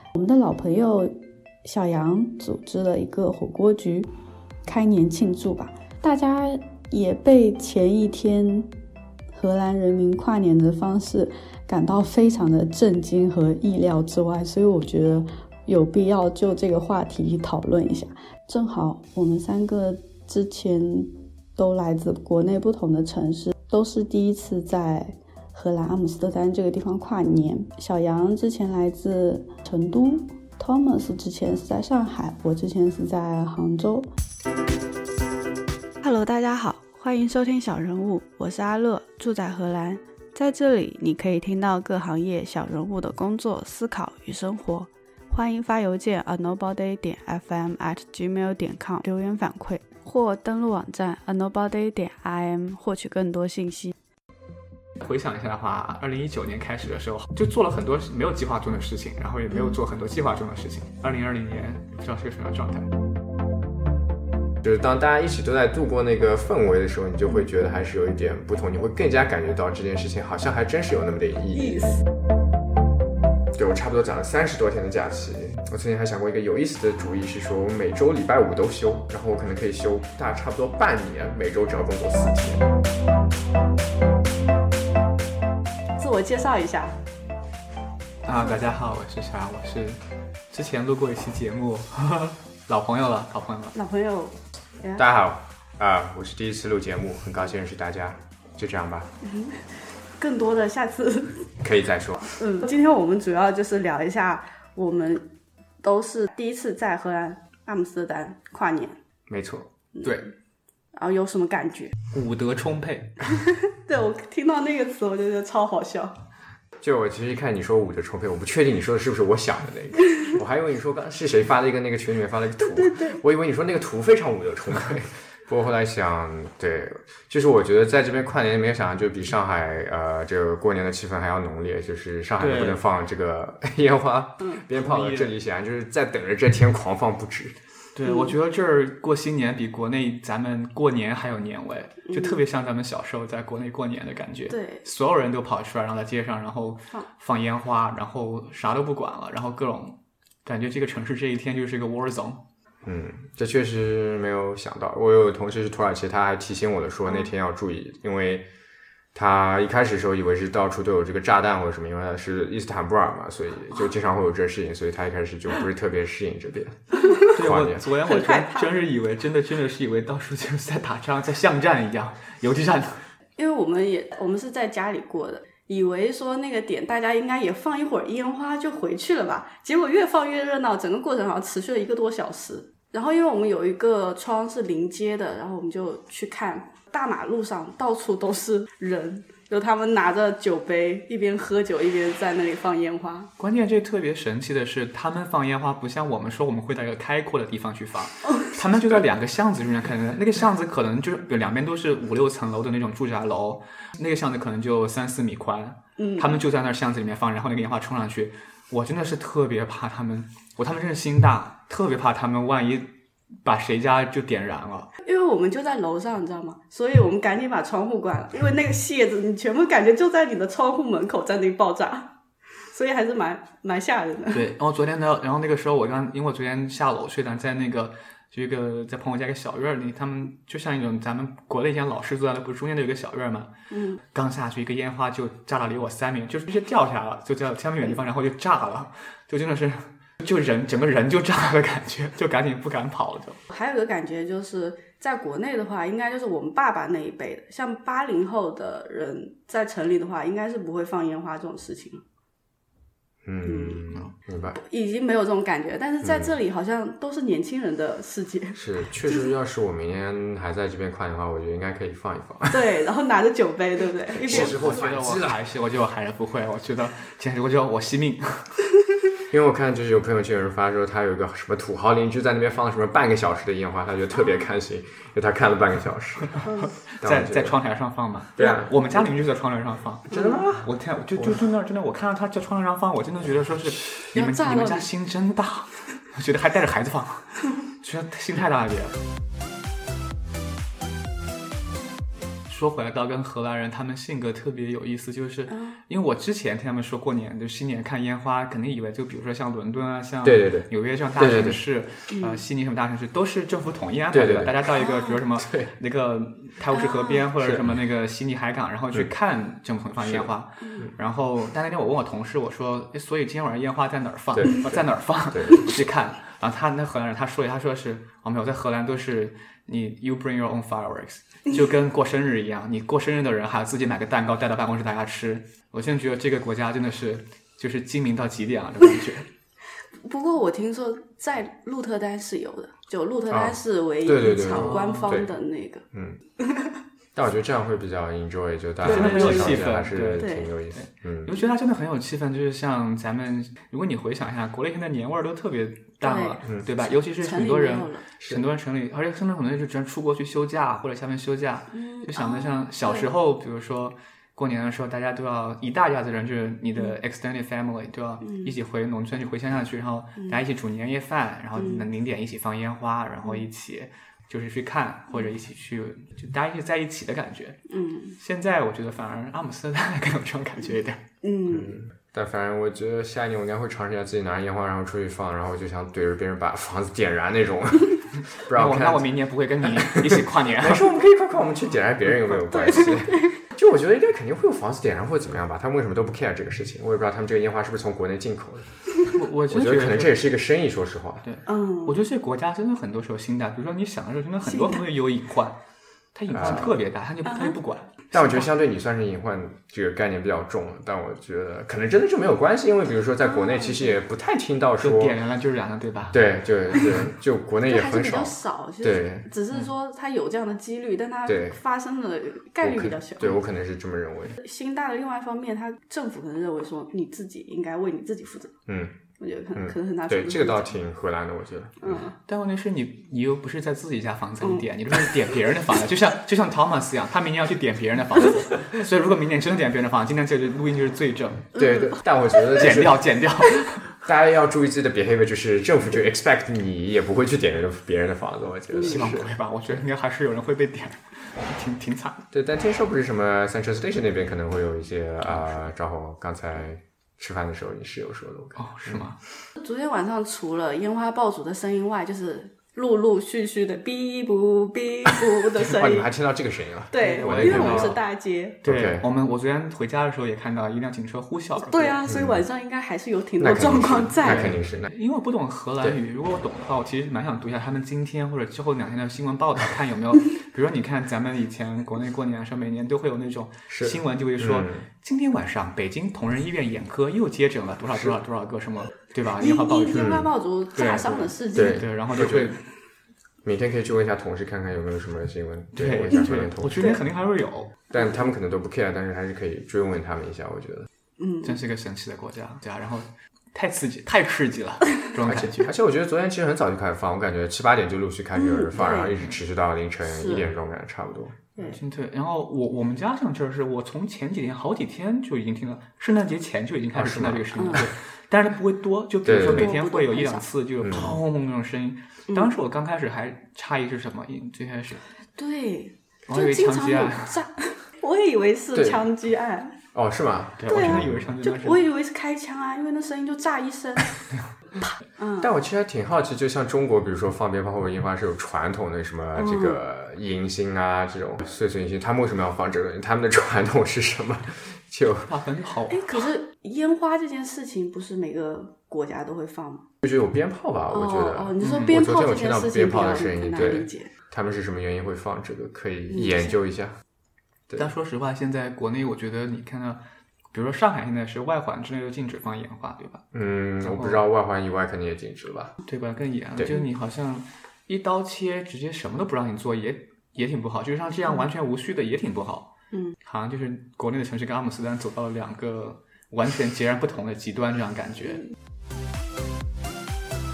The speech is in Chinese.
我们的老朋友小杨组织了一个火锅局，开年庆祝吧。大家也被前一天荷兰人民跨年的方式感到非常的震惊和意料之外，所以我觉得有必要就这个话题讨论一下。正好我们三个之前都来自国内不同的城市，都是第一次在荷兰阿姆斯特丹这个地方跨年。小杨之前来自成都，Thomas 之前是在上海，我之前是在杭州。Hello，大家好，欢迎收听小人物，我是阿乐，住在荷兰，在这里你可以听到各行业小人物的工作、思考与生活。欢迎发邮件 a nobody 点 fm at gmail 点 com 留言反馈，或登录网站 a nobody 点 im 获取更多信息。回想一下的话，二零一九年开始的时候，就做了很多没有计划中的事情，然后也没有做很多计划中的事情。二零二零年不知道是个什么样的状态。就是当大家一起都在度过那个氛围的时候，你就会觉得还是有一点不同，你会更加感觉到这件事情好像还真是有那么点意义。对我差不多攒了三十多天的假期，我曾经还想过一个有意思的主意，是说我每周礼拜五都休，然后我可能可以休大差不多半年，每周只要工作四天。自我介绍一下，啊，大家好，我是啥？我是之前录过一期节目， 老朋友了，老朋友了。老朋友，大家好，啊、我是第一次录节目，很高兴认识大家，就这样吧，更多的下次， 可以再说。嗯，今天我们主要就是聊一下，我们都是第一次在荷兰阿姆斯特丹跨年，没错，对，然后有什么感觉？武德充沛，对我听到那个词，我就觉得超好笑。就我其实一看你说五的充沛，我不确定你说的是不是我想的那个，我还以为你说刚是谁发了一个那个群里面发了一个图，我以为你说那个图非常五的充沛。不过后来想，对，就是我觉得在这边跨年没有想到，就比上海呃这个过年的气氛还要浓烈。就是上海对不能放这个 烟花、鞭炮同了，意这里显然就是在等着这天狂放不止。对、我觉得这儿过新年比国内咱们过年还有年味，就特别像咱们小时候在国内过年的感觉。对所有人都跑出来，然后在街上，然后放放烟花，然后啥都不管了，然后各种感觉这个城市这一天就是一个 war zone。嗯，这确实没有想到。我有同事是土耳其，他还提醒我的说那天要注意，因为他一开始的时候以为是到处都有这个炸弹或者什么，因为他是伊斯坦布尔嘛，所以就经常会有这事情，所以他一开始就不是特别适应这边。 对跨我年昨天我真真是以为，真的真的是以为到处就是在打仗，在巷战一样，游击战。因为我们也我们是在家里过的，以为说那个点大家应该也放一会儿烟花就回去了吧，结果越放越热闹，整个过程好像持续了一个多小时。然后因为我们有一个窗是临街的，然后我们就去看大马路上到处都是人，就他们拿着酒杯一边喝酒一边在那里放烟花。关键这特别神奇的是，他们放烟花不像我们说我们会在一个开阔的地方去放，他们就在两个巷子中间看，那个巷子可能就是有两边都是五六层楼的那种住宅楼，那个巷子可能就三四米宽，嗯，他们就在那巷子里面放，然后那个烟花冲上去，我真的是特别怕他们，我他们真是心大，特别怕他们万一把谁家就点燃了。因为我们就在楼上，你知道吗？所以我们赶紧把窗户关了，因为那个蟹子，你全部感觉就在你的窗户门口在那里爆炸，所以还是蛮蛮吓人的。对，然后昨天呢，然后那个时候我刚，因为我昨天下楼去的，在那个就一个在朋友家一个小院儿里，他们就像一种咱们国内以前老师坐在那不是中间都有一个小院儿嘛，嗯，刚下去一个烟花就炸了，离我三米，就是直接掉下来了，就在三米远地方，然后就炸了，就真的是就人整个人就炸了的感觉，就赶紧不敢跑了就。还有个感觉就是，在国内的话，应该就是我们爸爸那一辈的，像八零后的人在城里的话，应该是不会放烟花这种事情，嗯，明白。已经没有这种感觉。但是在这里好像都是年轻人的世界， 是，确实，要是我明年还在这边跨年的话，我觉得应该可以放一放。 对，然后拿着酒杯，对不对？一边 是时候我觉得反击我了还是，我觉得我还是不会，我觉得简直我觉得我惜命。因为我看就是有朋友圈有人发说他有一个什么土豪邻居在那边放了什么半个小时的烟花，他觉得特别开心，因为他看了半个小 时。在但我觉得在窗台上放吗？对啊我们家邻居在窗台上放。真的吗？我天，就就就那儿真的，我看到他在窗台上放，我真的觉得说是你要们炸你了们家你心真大，我觉得还带着孩子放。实际上心态大一点。说回来，到跟荷兰人，他们性格特别有意思，就是嗯因为我之前听他们说过年，就新年看烟花，肯定以为就比如说像伦敦啊，像对对对纽约这样大对对城对市，呃，悉尼什么大城市都是政府统一安排对对的，对大家到一个比如什么 对啊那个泰晤士河边或者是什么那个悉尼海港，然后去嗯看政府放烟花。然后，但那天我问我同事，我说，诶所以今天晚上烟花在哪儿放？对我说在哪儿放？对 我去看。然后他那荷兰人他说，他说是，哦没有，在荷兰都是你 you bring your own fireworks，就跟过生日一样，你过生日的人还要自己买个蛋糕带到办公室大家吃。我现在觉得这个国家真的是就是精明到极点啊了，这感觉。不过我听说在鹿特丹是有的，就鹿特丹啊是唯一对对一对场对官方对的那个。嗯但我觉得这样会比较 enjoy，就大家真的很有一起气聊天还氛是对挺有意思。嗯你，会觉得它真的很有气氛，就是像咱们，如果你回想一下，国内现在年味儿都特别淡了，对吧？尤其是城很里多没人有了，很多人城里，而且甚至很多人就专出国去休假或者下面休假，嗯就想着哦像小时候，比如说过年的时候，大家都要一大家子人，就是你的嗯 extended family 都要一起回农村去回乡下去，然后嗯大家一起煮年夜饭，然后能零点一起放烟花，然嗯后一起就是去看或者一起去，就大家一起在一起的感觉。嗯现在我觉得反而阿姆斯特丹更有这种感觉一点。嗯，但反正我觉得下一年我应该会尝试一下自己拿着烟花然后出去放，然后就想怼着别人把房子点燃 那种。不那然我看那我明年不会跟你一起跨年。没事，我们可以看看我们去点燃别人有没有关系。就我觉得应该肯定会有房子点燃或者怎么样吧，他们为什么都不 care 这个事情？我也不知道他们这个烟花是不是从国内进口的。我 我真我觉的得可能觉这也是一个生意，说实话。嗯，我觉得这国家真的很多时候心大，比如说你想的时候，真的很多东西有隐患，它隐患啊特别大，它就它就不管。但我觉得相对你算是隐患这个概念比较重了，但我觉得可能真的就没有关系，因为比如说在国啊内其实也不太听到就说，点燃了就燃了，对吧？对，就对，就国内这也还是很比较少。少，其实对，只是说它有这样的几率，但它嗯对发生的概我率可比较小。对我可能是这么认为。心大的另外一方面，它政府可能认为说你自己应该为你自己负责，嗯，我觉得可能嗯可能很大程对，度这个啊是倒挺荷兰的，我觉得。嗯但问题是你，你又不是在自己家房子里点，你都是点别人的房子，就像就像 Thomas 一样，他明年要去点别人的房子， 所以如果明年真的点别人的房子，今天这个录音就是罪证，对嗯对，但我觉得就剪是掉剪 掉。大家要注意自己的 behavior，就是政府就 expect 你也不会去点燃别人的房子，我嗯觉得希是望不会吧？我觉得应该还是有人会被点，挺挺惨的。对，但听说不是什么 Central Station 那边可能会有一些啊，赵红刚才吃饭的时候你室友说的，我看哦，是吗？嗯嗯昨天晚上除了烟花爆竹的声音外，就是陆陆续续的哔不哔不的 哇，声哦音你们还。听到这个声音啊？对，我因为也听我到们是了。大街。对 OK 我们，我昨天回家的时候也看到一辆警车呼啸而过。对啊，所以晚上应该还是有挺多嗯那肯定状是况在那的。肯定是那。因为我不懂荷兰语，如果我懂的话，我其实蛮想读一下他们今天或者之后两天的新闻报道，看有 没有，比如说你看咱们以前国内过年的时候，每年都会有那种是新闻，就会说、嗯今天晚上北京同仁医院眼科又接诊了多少多少多少个什么，对哎吧？烟烟花爆竹，烟花爆竹炸伤的事件，嗯对对，然后就对会明天可以去问一下同事，看看有没有什么新闻。对问一下对关联同我事，觉得肯定还会有，但他们可能都不 care，但是还是可以追问他们一下，我觉得。嗯，真是个神奇的国家，对啊，然后太刺激，太刺激了，这种而感且觉。而且我觉得昨天其实很早就开始放，我感觉七八点就陆续开始有人嗯放，对然后一直持续到凌晨是一点钟，感觉差不多。真对，然后我我们家像这儿是我从前几天好几天就已经听到，圣诞节前就已经开始听到这个声音，嗯对，但是它不会多，就比如说对每天会有一两次就是嗯砰那种声音。当时我刚开始还诧异是什么音，最开始对，我还以就为经枪常击有案，炸， 我也以为是对枪击案，哦，是吗？对啊我真的以为枪击就案我是。以为是开枪啊，因为那声音就炸一 声。啊但我其实还挺好奇，就像中国，比如说放鞭炮或者烟花是有传统的什嗯么这个迎新啊、这种岁岁迎新，他们为什么要放这个东西？他们的传统是什么？就划分好玩哎，可是烟花这件事情不是每个国家都会放吗？就觉得有鞭炮吧，我觉得。哦哦，你嗯说我鞭昨炮这天有听件到事情鞭比炮较的声音，很难对理，解。他们是什么原因会放这个？可以嗯研究一下。对但说实话，现在国内我觉得你看到，比如说上海现在是外环之内就禁止放烟花，对吧？嗯，我不哦知道外环以外肯定也禁止了吧？对吧？更严了，对就是你好像一刀切，直接什么都不让你做，也也挺不好。就是像这样完全无序的也挺不好。嗯，好像就是国内的城市跟阿姆斯特丹走到了两个完全截然不同的极端，这样感觉。